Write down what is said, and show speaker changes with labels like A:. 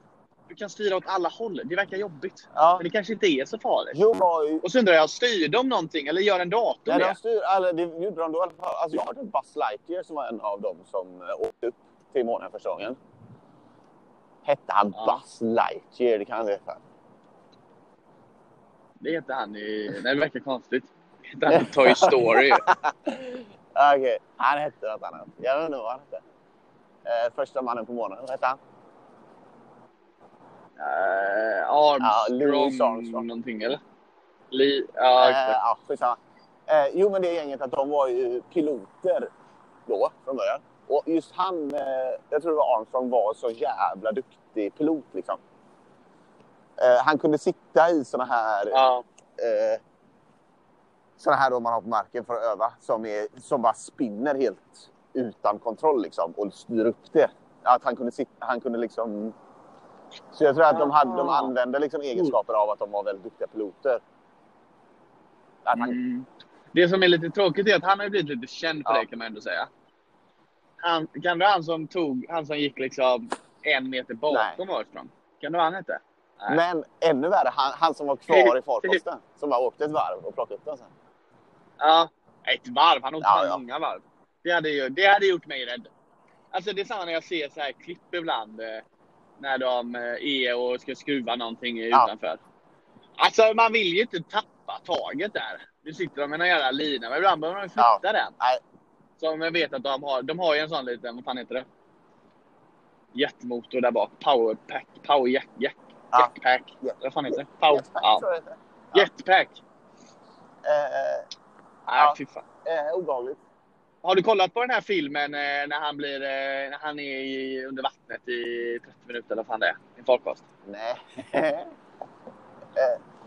A: Du kan styra åt alla håll. Det verkar jobbigt.
B: ja.
A: Men det kanske inte är så farligt.
B: Jo, var ju...
A: Och så undrar jag, styr de någonting eller gör en dator
B: Nej, de
A: det?
B: styr, eller det gjorde de då i alla fall. Alltså, jag hörde att Buzz Lightyear som var en av dem som eh, åkte upp till månen första gången. Hette han
A: Ja.
B: Buzz Lightyear? Det kan han heta.
A: Det heter han i... Nej, det verkar konstigt. Det heter han i Toy Story.
B: Okej, han hette något annat. Jag vet inte vad han hette. Eh, första mannen på månen, vad hette han?
A: Eh,
B: Ja,
A: Armstrong,
B: Louis Armstrong.
A: någonting eller? Li... Ja,
B: Eh,
A: exakt.
B: ja, skitsamma. Eh, jo, men det gänget att de var ju piloter då från början. Och just han, eh, jag tror det var Armstrong, var så jävla duktig pilot liksom. Eh, han kunde sitta i såna här
A: Ja,
B: eh, såna här då man har på marken för att öva som, är, som bara spinner helt utan kontroll liksom och styr upp det. Att han kunde sitta, han kunde liksom... Så jag tror att de, hade, de använde liksom egenskaper av att de var väldigt duktiga piloter. Att han,
A: mm. Det som är lite tråkigt är att han har ju blivit lite känd för
B: Ja.
A: det kan man ändå säga. Han, kan det vara han som tog, han som gick liksom en meter bakom Armstrong? Kan det vara han hette? nej.
B: Men ännu värre, han, han som var kvar i farkosten som bara åkte ett varv och plockade upp den sen.
A: Ja, ett varv. Han åkte
B: Ja,
A: fan
B: ja.
A: många varv. Det hade, ju, det hade gjort mig rädd. Alltså det är samma när jag ser så här klipp ibland. eh, När de eh, är och ska skruva någonting
B: Ja.
A: utanför. Alltså man vill ju inte tappa taget där. Nu sitter de med någon jävla lina. Men ibland behöver de flytta den.
B: Nej.
A: Som jag vet att de har. De har ju en sån liten, vad fan heter det? Jetmotor där bak. Powerpack. Power jack, jack,
B: Ja.
A: Jetpack.
B: Jet-
A: Vad fan heter det? Power,
B: Jetpack,
A: ja.
B: tror jag det heter. ja.
A: Jetpack.
B: Eh,
A: Nej,
B: Ja.
A: fy fan.
B: eh, obehagligt.
A: Har du kollat på den här filmen eh, när han, blir, eh, när han är i, under vattnet i 30 minuter eller vad fan det är? I en farkost.
B: Nej.